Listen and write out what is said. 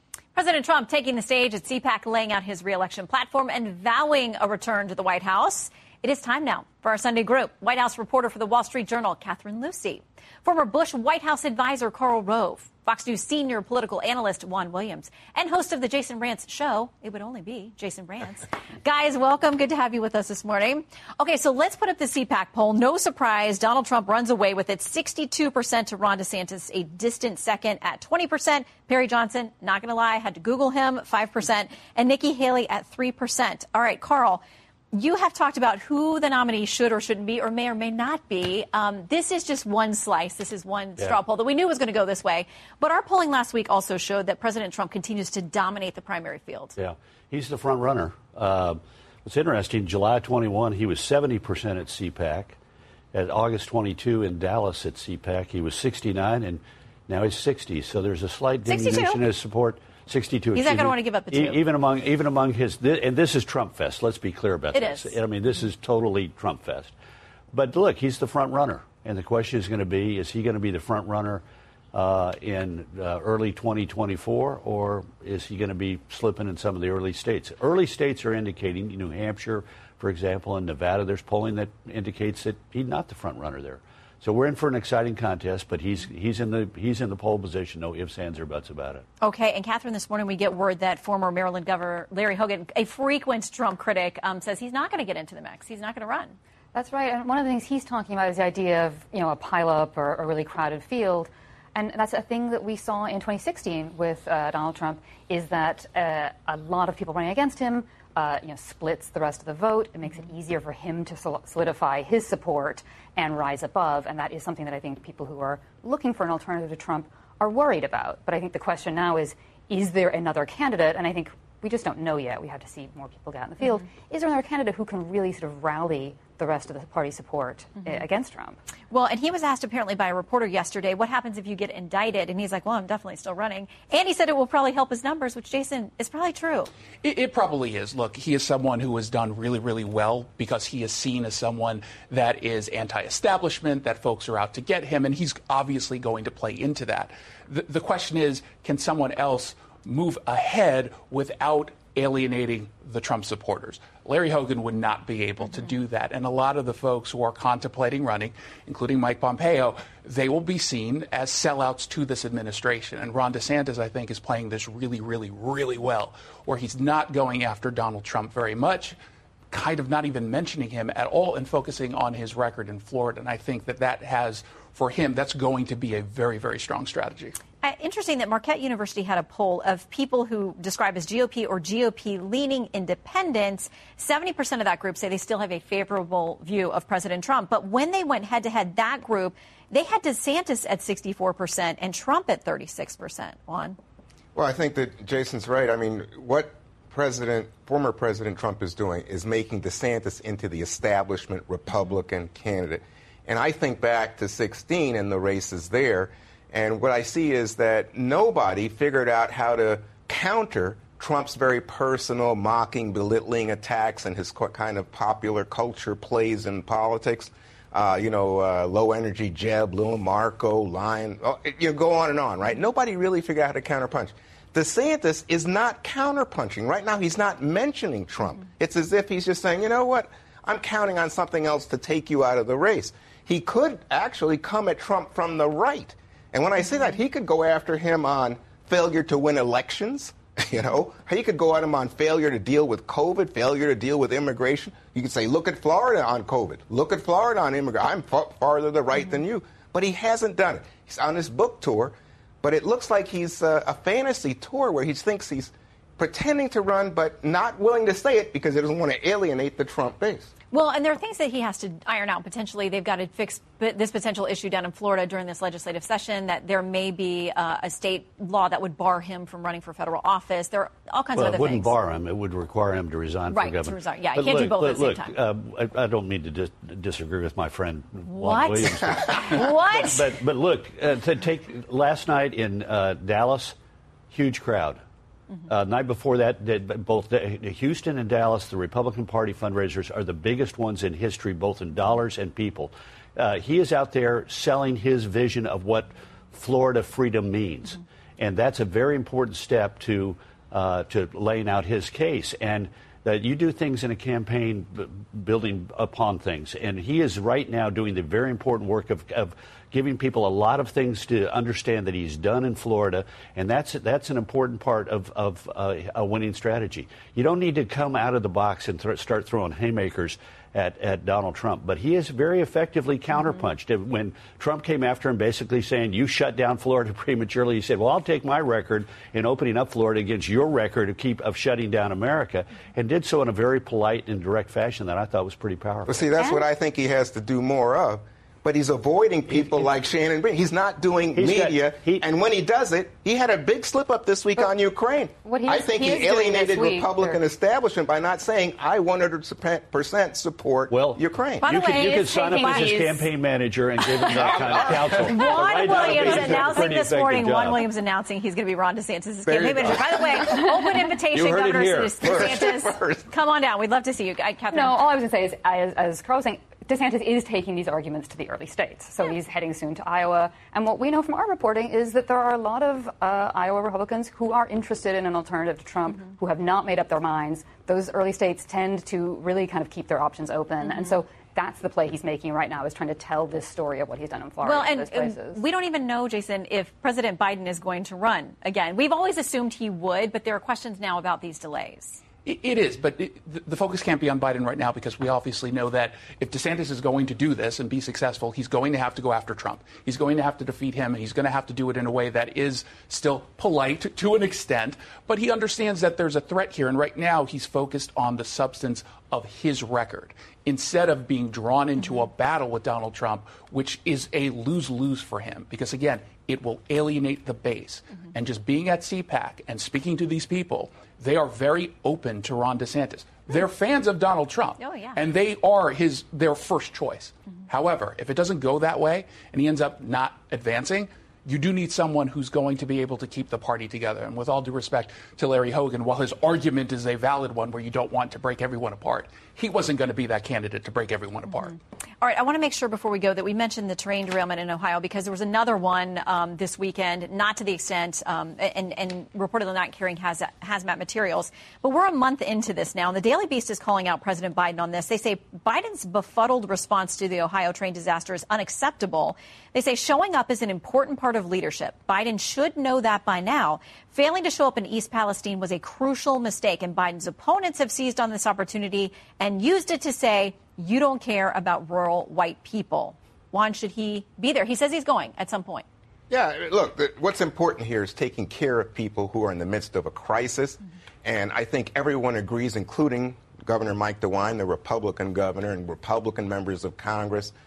President Trump taking the stage at CPAC, laying out his reelection platform and vowing a return to the White House. It is time now for our Sunday group. White House reporter for the Wall Street Journal, Catherine Lucey. Former Bush White House advisor Karl Rove. Fox News senior political analyst Juan Williams. And host of the Jason Rantz show. It would only be Jason Rantz. Guys, welcome. Good to have you with us this morning. Okay, so let's put up the CPAC poll. No surprise, Donald Trump runs away with it 62% to Ron DeSantis, a distant second at 20%. Perry Johnson, not going to lie, had to Google him, 5%. And Nikki Haley at 3%. All right, Karl. You have talked about who the nominee should or shouldn't be, or may or may not be. Um, this is just one slice. This is one Yeah. straw poll that we knew was going to go this way. But our polling last week also showed that President Trump continues to dominate the primary field. Yeah, he's the front runner. Uh, what's interesting, July 21, he was 70% at CPAC. At August 22 in Dallas at CPAC, he was 69, and now he's 60. So there's a slight 62? diminution in his support. 62. He's not gonna wanna give up the two. Even among even among his, and this is Trump fest. Let's be clear about It this. is. I mean, this is totally Trump fest. But look, he's the front runner, and the question is going to be: Is he going to be the front runner uh, in uh, early 2024, or is he going to be slipping in some of the early states? Early states are indicating, New Hampshire, for example, and Nevada. There's polling that indicates that he's not the front runner there. So we're in for an exciting contest, but he's he's in the he's in the pole position. No ifs, ands, or buts about it. Okay, and Catherine, this morning we get word that former Maryland Governor Larry Hogan, a frequent Trump critic, um, says he's not going to get into the mix. He's not going to run. That's right. And one of the things he's talking about is the idea of, you know, a pileup or a really crowded field. And that's a thing that we saw in 2016 with uh, Donald Trump is that uh, a lot of people running against him, uh, you know, splits the rest of the vote. It makes it easier for him to solidify his support and rise above. And that is something that I think people who are looking for an alternative to Trump are worried about. But I think the question now is, is there another candidate? And I think we just don't know yet. We have to see more people get out in the field. Is there another candidate who can really sort of rally the rest of the party support uh, against Trump? Well, and he was asked apparently by a reporter yesterday, what happens if you get indicted? And he's like, well, I'm definitely still running. And he said it will probably help his numbers, which, Jason, is probably true. It, it probably is. Look, he is someone who has done really, really well because he is seen as someone that is anti establishment, that folks are out to get him, and he's obviously going to play into that. The, the question is can someone else move ahead without alienating the Trump supporters? Larry Hogan would not be able to do that. And a lot of the folks who are contemplating running, including Mike Pompeo, they will be seen as sellouts to this administration. And Ron DeSantis, I think, is playing this really, really, really well, where he's not going after Donald Trump very much, kind of not even mentioning him at all, and focusing on his record in Florida. And I think that that has, for him, that's going to be a very, very strong strategy. Uh, interesting that Marquette University had a poll of people who describe as GOP or GOP leaning independents. 70% of that group say they still have a favorable view of President Trump. But when they went head to head, that group, they had DeSantis at 64% and Trump at 36%. Juan? Well, I think that Jason's right. I mean, what President, former President Trump is doing is making DeSantis into the establishment Republican candidate. And I think back to 16 and the races there, and what I see is that nobody figured out how to counter Trump's very personal, mocking, belittling attacks and his kind of popular culture plays in politics. Uh, you know, uh, low energy Jeb, Lil Marco, Lion, oh, you know, go on and on, right? Nobody really figured out how to counterpunch. DeSantis is not counterpunching. Right now, he's not mentioning Trump. It's as if he's just saying, you know what? I'm counting on something else to take you out of the race. He could actually come at Trump from the right. And when I say that, he could go after him on failure to win elections. You know, he could go at him on failure to deal with COVID, failure to deal with immigration. You could say, look at Florida on COVID. Look at Florida on immigration. I'm far, farther to the right than you. But he hasn't done it. He's on his book tour, but it looks like he's uh, a fantasy tour where he thinks he's pretending to run, but not willing to say it because he doesn't want to alienate the Trump base. Well, and there are things that he has to iron out potentially. They've got to fix this potential issue down in Florida during this legislative session that there may be uh, a state law that would bar him from running for federal office. There are all kinds well, of other things. it wouldn't thing. bar him. It would require him to resign Right, for to governor. resign. Yeah, he But can't do look, both at the look, same look, uh, I, I don't mean to dis- disagree with my friend What? Juan Williams. What? But but look, uh, to take last night in uh, Dallas, huge crowd. Mm-hmm. Uh, night before that, both the, Houston and Dallas, the Republican Party fundraisers are the biggest ones in history, both in dollars and people. Uh, he is out there selling his vision of what Florida freedom means, Mm-hmm. and that's a very important step to uh, to laying out his case. And that you do things in a campaign building upon things. And he is right now doing the very important work of, of giving people a lot of things to understand that he's done in Florida. And that's, that's an important part of, of uh, a winning strategy. You don't need to come out of the box and th- start throwing haymakers at, at Donald Trump. But he has very effectively counterpunched. Mm-hmm. When Trump came after him, basically saying, You shut down Florida prematurely, he said, Well, I'll take my record in opening up Florida against your record of, keep, of shutting down America, and did so in a very polite and direct fashion that I thought was pretty powerful. But see, that's and? what I think he has to do more of but he's avoiding people he, like Shannon Bream. He's not doing media. Got, he, and when he does it, he had a big slip up this week on Ukraine. I think he, he alienated Republican week, establishment by not saying, I 100% support well, Ukraine. you could, you could sign up as his campaign manager and give him that kind of counsel. Juan right Williams announcing this morning, Juan Williams announcing he's going to be Ron DeSantis' campaign manager. By the way, open invitation, Governor DeSantis. Come on down. We'd love to see you. Catherine. No, all I was going to say is, as, as Karl was saying, DeSantis is taking these arguments to the early states. So yeah. he's heading soon to Iowa. And what we know from our reporting is that there are a lot of uh, Iowa Republicans who are interested in an alternative to Trump, mm-hmm. who have not made up their minds. Those early states tend to really kind of keep their options open. Mm-hmm. And so that's the play he's making right now is trying to tell this story of what he's done in Florida. Well, and we don't even know, Jason, if President Biden is going to run again. We've always assumed he would, but there are questions now about these delays. It is, but the focus can't be on Biden right now because we obviously know that if DeSantis is going to do this and be successful, he's going to have to go after Trump. He's going to have to defeat him, and he's going to have to do it in a way that is still polite to an extent. But he understands that there's a threat here, and right now he's focused on the substance of his record instead of being drawn into a battle with Donald Trump, which is a lose lose for him. Because again, it will alienate the base. Mm-hmm. And just being at CPAC and speaking to these people, they are very open to Ron DeSantis. They're fans of Donald Trump. Oh, yeah. And they are his their first choice. Mm-hmm. However, if it doesn't go that way and he ends up not advancing, you do need someone who's going to be able to keep the party together. And with all due respect to Larry Hogan, while his argument is a valid one where you don't want to break everyone apart, he wasn't going to be that candidate to break everyone apart. Mm-hmm. All right, I want to make sure before we go that we mentioned the train derailment in Ohio because there was another one um, this weekend, not to the extent, um, and, and, reportedly not carrying haz- hazmat materials. But we're a month into this now, and the Daily Beast is calling out President Biden on this. They say Biden's befuddled response to the Ohio train disaster is unacceptable. They say showing up is an important part of leadership. Biden should know that by now. Failing to show up in East Palestine was a crucial mistake, and Biden's opponents have seized on this opportunity and used it to say, you don't care about rural white people. Juan, should he be there? He says he's going at some point. Yeah, look, what's important here is taking care of people who are in the midst of a crisis. And I think everyone agrees, including Governor Mike DeWine, the Republican governor, and Republican members of Congress,